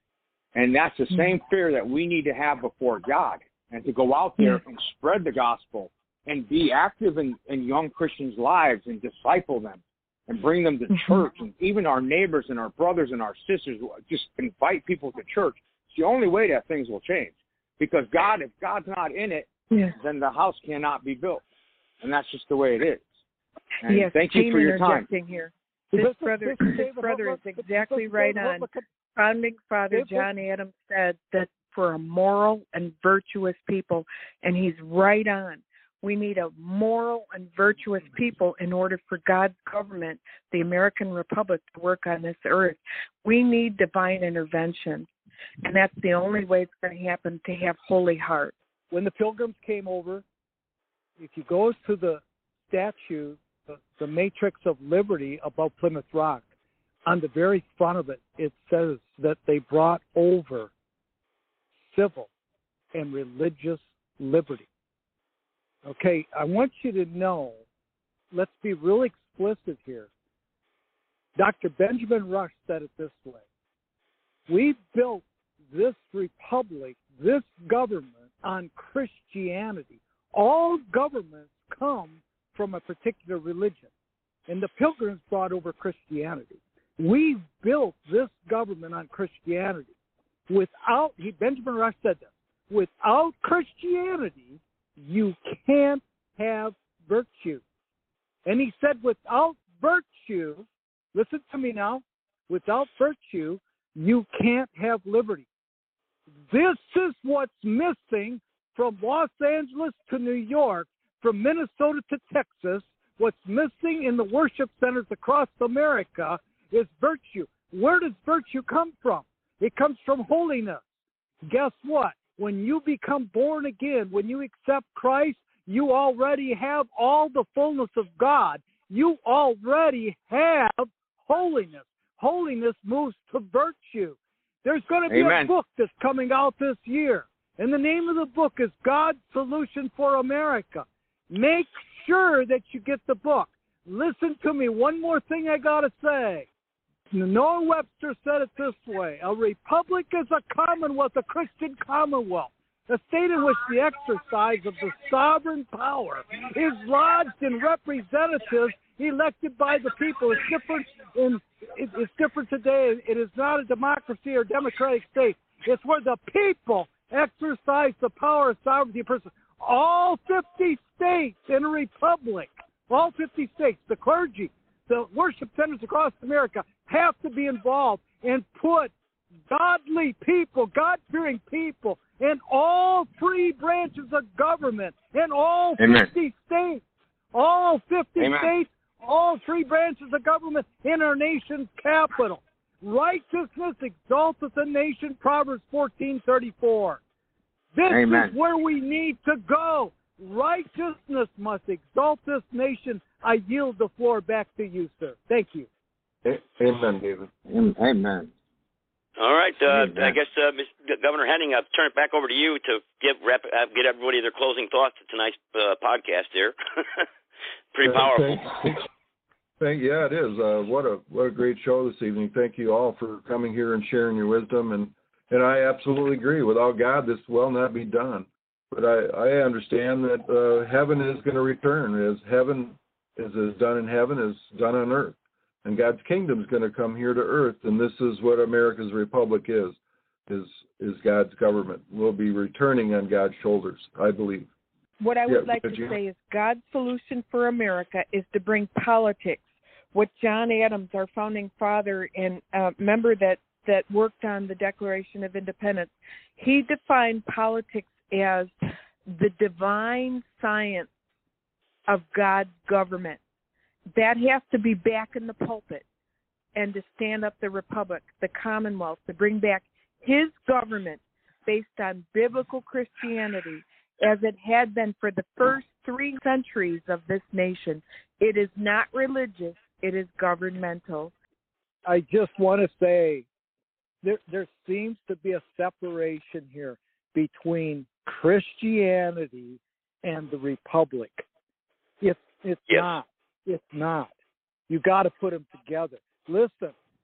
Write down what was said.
And that's the hmm. same fear that we need to have before God and to go out there hmm. and spread the gospel and be active in, in young Christians' lives and disciple them and bring them to mm-hmm. church and even our neighbors and our brothers and our sisters just invite people to church. It's the only way that things will change. Because God, if God's not in it, Yes. then the house cannot be built. And that's just the way it is. And yes. thank you Gene for your time. Here. This This brother, this is this brother is exactly right on. Founding Father John Adams said that for a moral and virtuous people, and he's right on. We need a moral and virtuous people in order for God's government, the American Republic, to work on this earth. We need divine intervention, and that's the only way it's going to happen to have holy hearts. When the pilgrims came over, if you go to the statue, the, the Matrix of Liberty above Plymouth Rock, on the very front of it, it says that they brought over civil and religious liberty. Okay, I want you to know, let's be real explicit here. Dr. Benjamin Rush said it this way We built this republic, this government on Christianity. All governments come from a particular religion, and the pilgrims brought over Christianity. We built this government on Christianity. Without, he, Benjamin Rush said this, without Christianity, you can't have virtue. And he said, without virtue, listen to me now, without virtue, you can't have liberty. This is what's missing from Los Angeles to New York, from Minnesota to Texas. What's missing in the worship centers across America is virtue. Where does virtue come from? It comes from holiness. Guess what? When you become born again, when you accept Christ, you already have all the fullness of God. You already have holiness. Holiness moves to virtue. There's going to be Amen. a book that's coming out this year. And the name of the book is God's Solution for America. Make sure that you get the book. Listen to me. One more thing I got to say. Noah Webster said it this way A republic is a commonwealth, a Christian commonwealth, a state in which the exercise of the sovereign power is lodged in representatives elected by the people. It's different in it, it's different today. It is not a democracy or democratic state. It's where the people exercise the power of sovereignty. Person, all 50 states in a republic, all 50 states, the clergy, the worship centers across America have to be involved and put godly people, God fearing people in all three branches of government in all Amen. 50 states. All 50 Amen. states, all three branches of government in our nation's capital. Righteousness exalteth a nation, Proverbs 14:34. This Amen. is where we need to go. Righteousness must exalt this nation. I yield the floor back to you, sir. Thank you. Amen, David. Amen. All right. Uh, Amen. I guess uh, Ms. Governor Henning, I'll turn it back over to you to give rep, uh, get everybody their closing thoughts to tonight's uh, podcast. Here, pretty powerful. Thank, thank, yeah, it is. Uh, what a what a great show this evening. Thank you all for coming here and sharing your wisdom. And and I absolutely agree. Without God, this will not be done. But I I understand that uh, heaven is going to return. As heaven is is done in heaven is done on earth, and God's kingdom is going to come here to earth. And this is what America's republic is. Is is God's government will be returning on God's shoulders. I believe. What I Yeah, would like to say is God's solution for America is to bring politics. What John Adams, our founding father and uh, member that that worked on the Declaration of Independence, he defined politics as the divine science of God's government. That has to be back in the pulpit and to stand up the republic, the commonwealth, to bring back his government based on biblical Christianity as it had been for the first three centuries of this nation. It is not religious, it is governmental. I just want to say there there seems to be a separation here between Christianity and the Republic. It's it's Yes. not. It's not. You got to put them together. Listen,